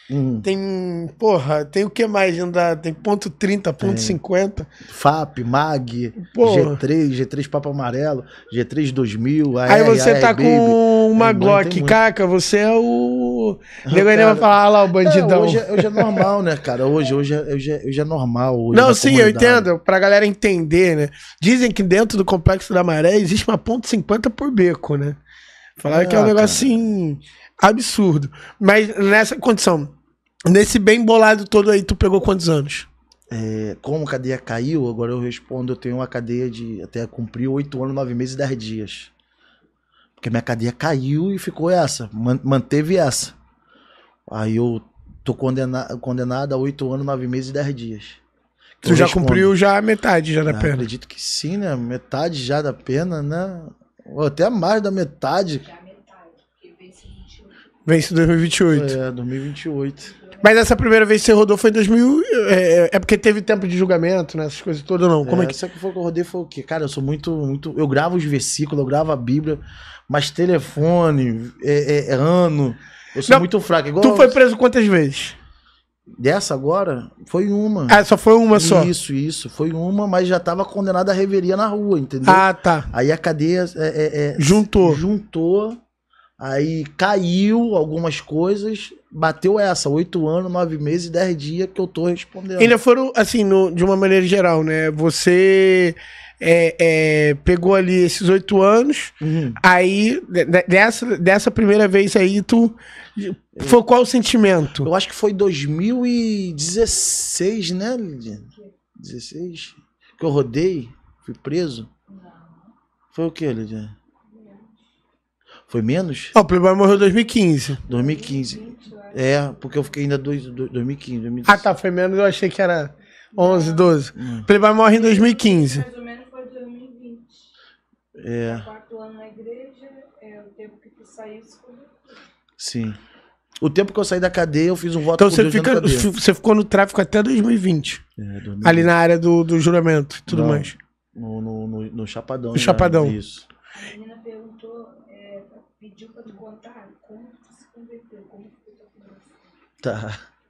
Hum, tem, porra, tem o que mais ainda? Tem ponto 30, ponto Tem. 50. FAP, MAG, Porra. G3, G3 Papo Amarelo, G3 2000. Aí AR, você AR tá Baby. com uma tem Glock, caca, você é o pô. Nego ainda vai falar, ah lá o É, bandidão. hoje, é- hoje é normal, né, cara? Hoje, hoje, é- hoje, é- hoje é normal. hoje Não, sim, eu comunidade. entendo. Pra galera entender, né? Dizem que dentro do Complexo da Maré existe uma ponte 50 por beco, né? Falaram Ah, que é um cara. negócio assim absurdo. Mas nessa condição, nesse bem bolado todo aí, tu pegou quantos anos? É, como a cadeia caiu, agora eu respondo, eu tenho uma cadeia de até cumprir oito anos, nove meses e dez dias. Porque minha cadeia caiu e ficou essa, man- manteve essa. Aí eu tô condena, condenado a oito anos, nove meses e dez dias. Tu Eu já respondo. cumpriu já a metade já da Ah, pena. Acredito que sim, né? Metade já da pena, né? Até mais da metade. Já metade, porque vence 21. Vence 2028. É, 2028. Mas essa primeira vez que você rodou foi em 2000. É, é porque teve tempo de julgamento, né? Essas coisas todas, não. Como é, que. Isso que foi que eu rodei foi o quê? Cara, eu sou muito, muito. Eu gravo os versículos, eu gravo a Bíblia, mas telefone, é, é- é ano. Eu sou Não, muito fraco. Igual Tu foi preso quantas vezes? Dessa agora, foi uma. Ah, só foi uma só. Isso, isso. Foi uma, mas já tava condenada a reveria na rua, entendeu? Ah, tá. Aí a cadeia é, é- é- Juntou. juntou, aí caiu algumas coisas, bateu essa, oito anos, nove meses dez dias que eu tô respondendo. Ainda foram, assim, no- de uma maneira geral, né? Você é, é, pegou ali esses oito anos, Uhum. aí, de- de- dessa, dessa primeira vez aí, tu. Foi qual o sentimento? Eu acho que foi 2016, né, Lidia? 16? Que eu rodei, fui preso. Foi o que, Lidia? Foi menos? Ó, o Playboy morreu em 2015. 2015. É, porque eu fiquei ainda dois, dois- 2015. 2016. Ah, tá, foi menos, eu achei que era 11, 12. Hum. Playboy morre em 2015. Mais ou menos foi 2020. É, Quatro anos na igreja, é o tempo que tu saiu, sim. O tempo que eu saí da cadeia, eu fiz um voto Então por você, Deus fica, você ficou no tráfico até 2020. É, 2020. Ali na área do, do juramento e tudo Não. mais. No, no, no, no Chapadão. No já, Chapadão. Isso. A menina perguntou, é, pediu pra tu contar como tu se converteu, como foi tua conversão. Tá.